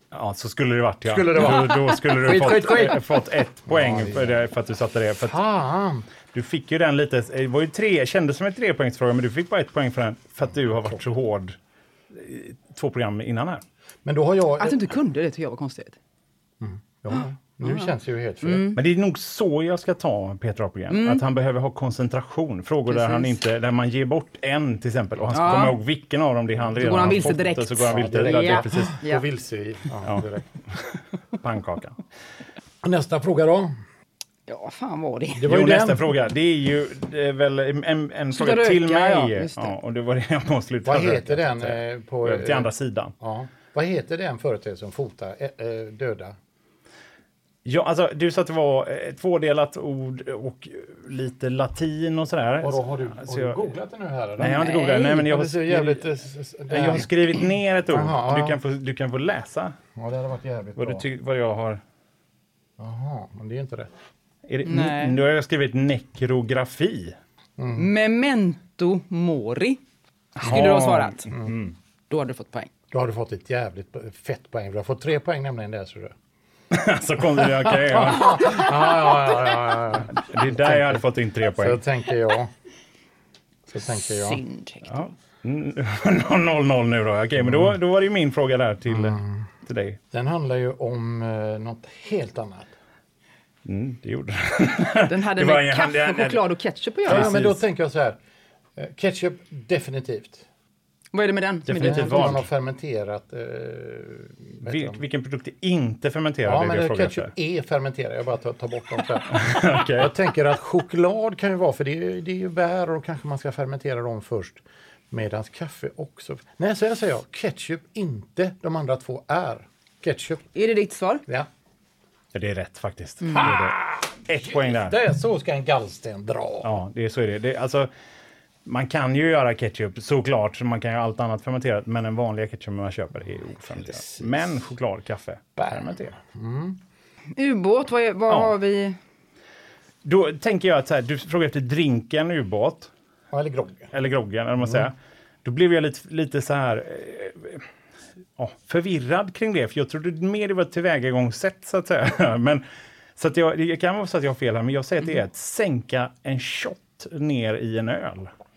Ja, så skulle det varit ja. Skulle det vara. Då, då skulle du Skit, fått, skit, skit. eh, fått ett poäng för, det, för att du satte det. För att Ah. Fan! du fick ju den lite, det var ju tre, kändes som en trepoängsfråga, men du fick bara ett poäng för den. För att du har varit så hård eh, två program innan här. Men då har jag... Att du Ah. inte kunde det tycker jag var konstigt. ja, nu känns det ju helt fel. Mm. Men det är nog så jag ska ta Peter Apelgren. Att han behöver ha koncentration. Frågor där, Precis. han inte, där man ger bort en till exempel och han ska Ja. komma ihåg vilken av dem det är han redan går han har vilse fått, direkt. och Så går han Ja, vilse direkt. direkt. Ja, Ja. precis. Då Ja. vilse i. Ja, direkt. Pannkaka. Nästa fråga då. Ja, fan var det? Det var jo, ju nästa den. fråga. Det är ju det är väl en, en fråga röka, till mig. ja, just det. Ja, och det var det jag avslutade. Vad heter den eh, på... Till eh, andra sidan. Ja. Vad heter den företeelse som fotar eh, eh, döda? Ja, alltså, du sa att det var eh, tvådelat ord och eh, lite latin och sådär. Så Alltså, jag- googlat det nu här? Eller? Nej, jag har inte Nej. googlat. Nej, men jag det ser jävligt... eh, har, s- s- jag har skrivit ner ett ord. Jaha, du, ja. kan få, du kan få läsa Ja, det hade varit jävligt vad, du bra. ty, vad jag har... Jaha, men det är inte rätt. Är det, Nej. Nu har jag skrivit nekrografi. Memento mori. Skulle du ha Mm. Ja. Mm. svarat. Då hade du fått poäng. Då har du fått ett jävligt p- fett poäng. Du har fått tre poäng nämligen där. Så du. alltså, kom det, okay, ja. Ja, ja, ja, ja, ja. det är där jag hade fått in tre Så poäng. tänker jag. Så tänker jag. Synd. Hector. Ja. Mm, 0-0 nu då. Okej, men då, Mm. då var det ju min fråga där till, till dig. Den handlar ju om eh, något helt annat. Mm, det gjorde Den hade Det var med ingen- kaffe, den- den- choklad och ketchup att göra. Ja, Precis. men då tänker jag så här. eh, Ketchup, definitivt. Vad är det med den? som är Definitivt. det? vad? Man har fermenterat. Eh, vad heter Vil, de? vilken produkt är inte fermenterad? ja, är det men jag eh, frågar ketchup är fermenterad. Jag bara tar, tar bort dem. Där. efter. Okej. Jag tänker att choklad kan ju vara, för det är, det är ju bär och kanske man ska fermentera dem först. Medan kaffe också. Nej, så här säger jag. Ketchup inte. De andra två är ketchup. Är det ditt svar? Ja. Ja, det är rätt faktiskt. Mm. Det är det. Ett poäng där. Där, så ska en gallsten dra. Ja, det är, så är det. det är, alltså, man kan ju göra ketchup såklart, så man kan göra allt annat fermenterat, men den vanliga ketchupen man köper är ofermenterad. Men choklad, kaffe, fermenterat. Ubåt, vad, är, vad Ja. Mm. har vi? Då tänker jag att så här, du frågar efter drinken ubåt, Ja. Eller groggen. eller groggen, eller vad man säger. Då blev jag lite, lite så här eh, ja, förvirrad kring det, för jag trodde mer det var ett tillvägagångssätt, så att säga. Men, så att jag, det kan vara så att jag har fel här, men jag säger att det är att sänka en shot ner i en öl.